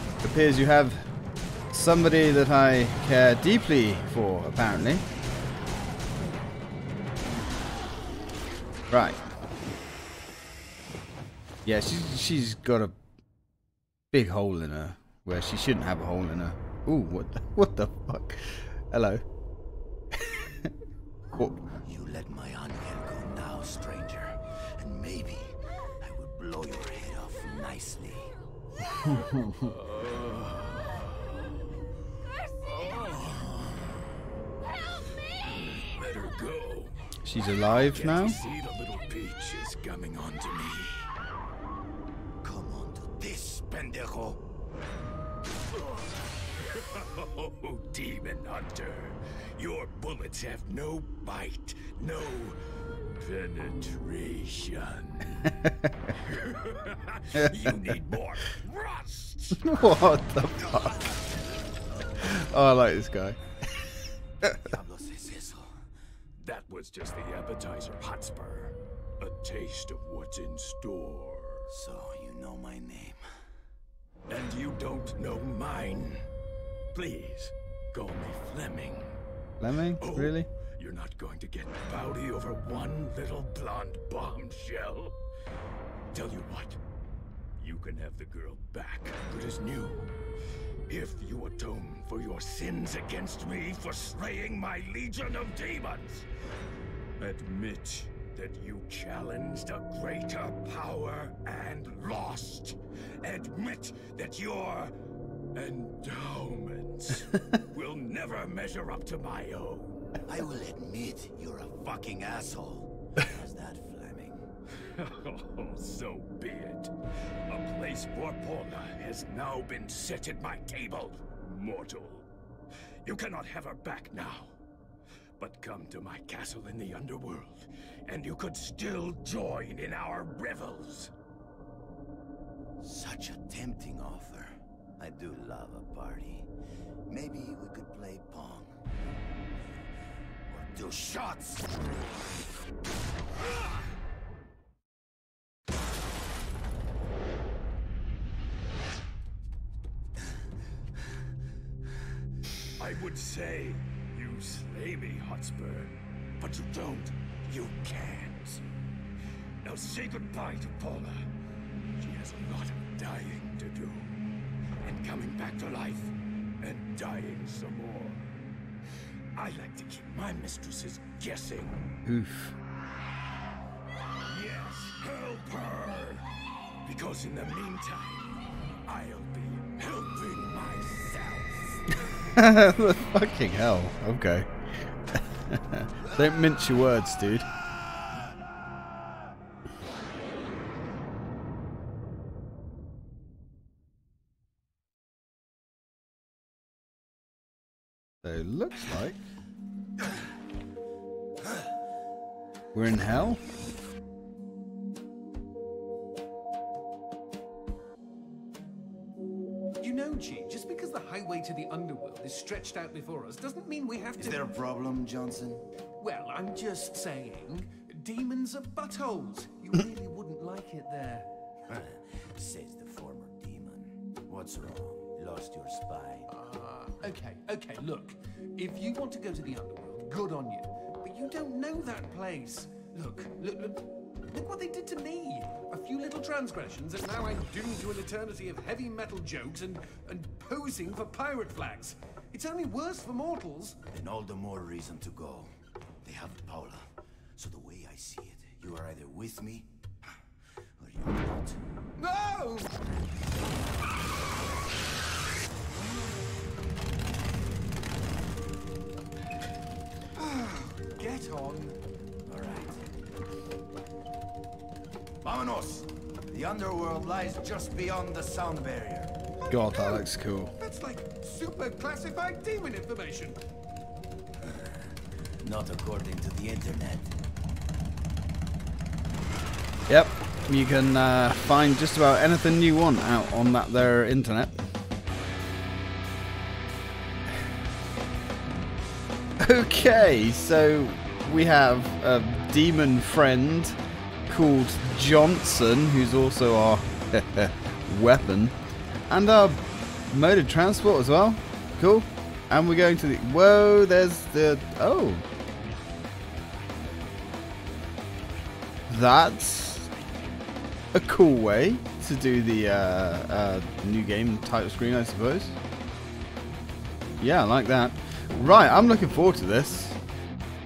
Appears you have somebody that I care deeply for, apparently. Right. Yeah, she's, she's got a big hole in her where she shouldn't have a hole in her. Ooh, what the, what the fuck? Hello. what? You let my angel go now, stranger. And maybe I will blow your head off nicely. Let her go. She's alive Can't now? see the little peach is coming on to me? Come on to this, pendejo. Oh, demon hunter. Your bullets have no bite, no penetration. you need more rust. what the fuck? Oh, I like this guy. Diablos es eso? That was just the appetizer, Hotspur. A taste of what's in store. So you know my name. And you don't know mine. Please, call me Fleming. Fleming? Oh, Really? You're not going to get bowdy over one little blonde bombshell. Tell you what, you can have the girl back, good as new. If you atone for your sins against me for slaying my legion of demons. Admit that you challenged a greater power and lost. Admit that your endowments will never measure up to my own. I will admit you're a fucking asshole. How's that, Fleming? Oh, so be it. A place for Paula has now been set at my table, mortal. You cannot have her back now. But come to my castle in the underworld, and you could still join in our revels. Such a tempting offer. I do love a party. Maybe we could play pong. Or do shots. I would say you slay me, Hotspur, but you don't. You can't. Now say goodbye to Paula. She has a lot of dying to do. Coming back to life, and dying some more. I like to keep my mistresses guessing. Oof. Yes, help her! Because in the meantime, I'll be helping myself. The fucking hell. Okay. Don't mince your words, dude. So it looks like we're in hell. You know, G, just because the highway to the underworld is stretched out before us doesn't mean we have to... Is there a problem, Johnson? Well, I'm just saying, demons are buttholes. You really wouldn't like it there. Says the former demon. What's wrong? Lost your spine? Uh, okay, okay, look. If you want to go to the underworld, good on you. But you don't know that place. Look, look, look. Look what they did to me. A few little transgressions, and now I'm doomed to an eternity of heavy metal jokes and, and posing for pirate flags. It's only worse for mortals. Then all the more reason to go. They have Paula. So the way I see it, you are either with me or you're not. No! Get on. All right. Vámonos! The underworld lies just beyond the sound barrier. God, that looks cool. That's like super classified demon information. Not according to the internet. Yep, you can uh, find just about anything you want out on that there internet. Okay, so we have a demon friend called Johnson, who's also our weapon, and our mode of transport as well. Cool. And we're going to the. Whoa, there's the. Oh. That's a cool way to do the uh, uh, new game title screen, I suppose. Yeah, I like that. Right, I'm looking forward to this.